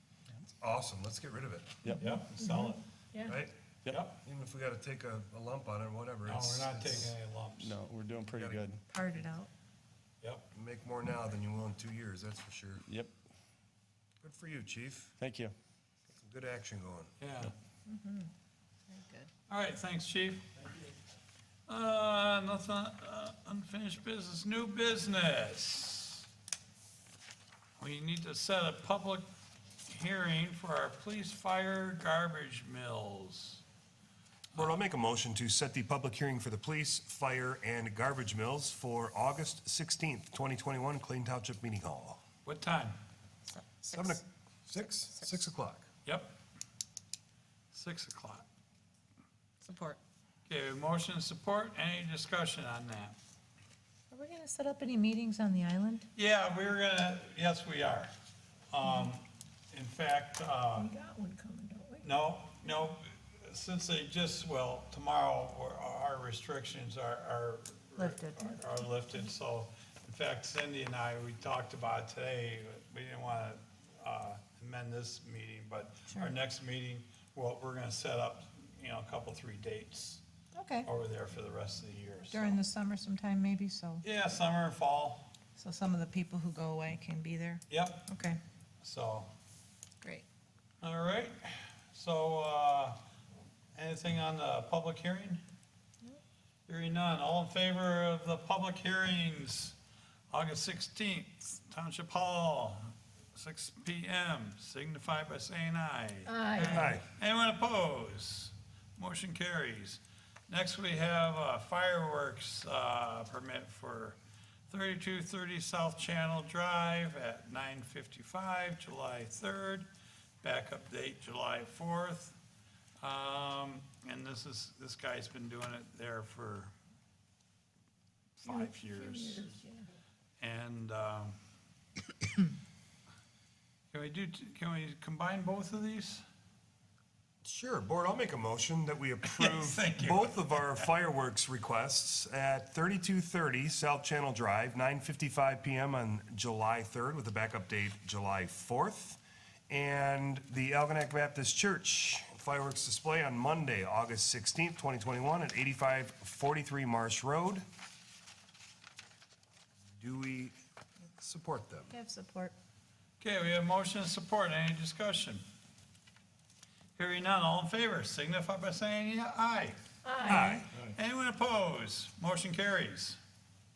Awesome, let's get rid of it, Yep. Sell it. Yeah. right? Yep. Even if we gotta take a, a lump on it, whatever. No, it's- we're not taking it's- any lumps. No, we're doing pretty Gotta- good. parted out. Yep, Make more now than you will in two years, that's for sure. Yep, Good for you, chief. thank you. Some Good action going. yeah. Very good. All right, thanks, chief. Uh, nothing, uh, unfinished business, new business. We need to set a public hearing for our police fire garbage mills. Board, I'll make a motion to set the public hearing for the police, fire, and garbage mills for August sixteenth, twenty twenty-one, Clayton Township Meeting Hall. What time? Seven, o- six, six o'clock. Yep. Six o'clock. Support. Okay, we have motion and support, any discussion on that? Are we gonna set up any meetings on the island? Yeah, we're gonna, yes, we are. Um, in fact, uh, We got one coming, don't we? No, no, since they just, well, tomorrow, our- our restrictions are, are. Lifted. Are lifted, so, in fact, Cindy and I, we talked about it today, we didn't wanna, uh, amend this meeting, but our Sure. next meeting, well, we're gonna set up, you know, a couple, three dates Okay, over there for the rest of the year, so. during the summer sometime maybe, so, Yeah, summer and fall, so some of the people who go away can be there. yep, Okay, so, great. all right, so, uh, anything on the public hearing? Hearing none, all in favor of the public hearings, August sixteenth, Township Hall, six P M, signify by saying aye. Aye. Anyone opposed? Motion carries. Next, we have uh, fireworks uh, permit for 3230 South Channel Drive at 9:55, July 3rd. Backup date, July 4th. Um, And this is, this guy's been doing it there for five years. And um, can we do, t- can we combine both of these? Sure, board, I'll make a motion that we approve Thank you. both of our fireworks requests at thirty-two thirty South Channel Drive, nine fifty-five PM on July third with a backup date July fourth. And the Algonac Baptist Church fireworks display on Monday, August sixteenth, twenty twenty-one at eighty-five forty-three Marsh Road. Do we support them? I have support. Okay, we have motion and support. Any discussion? Hearing none, all in favor, signify by saying aye. Aye. Anyone opposed? Motion carries.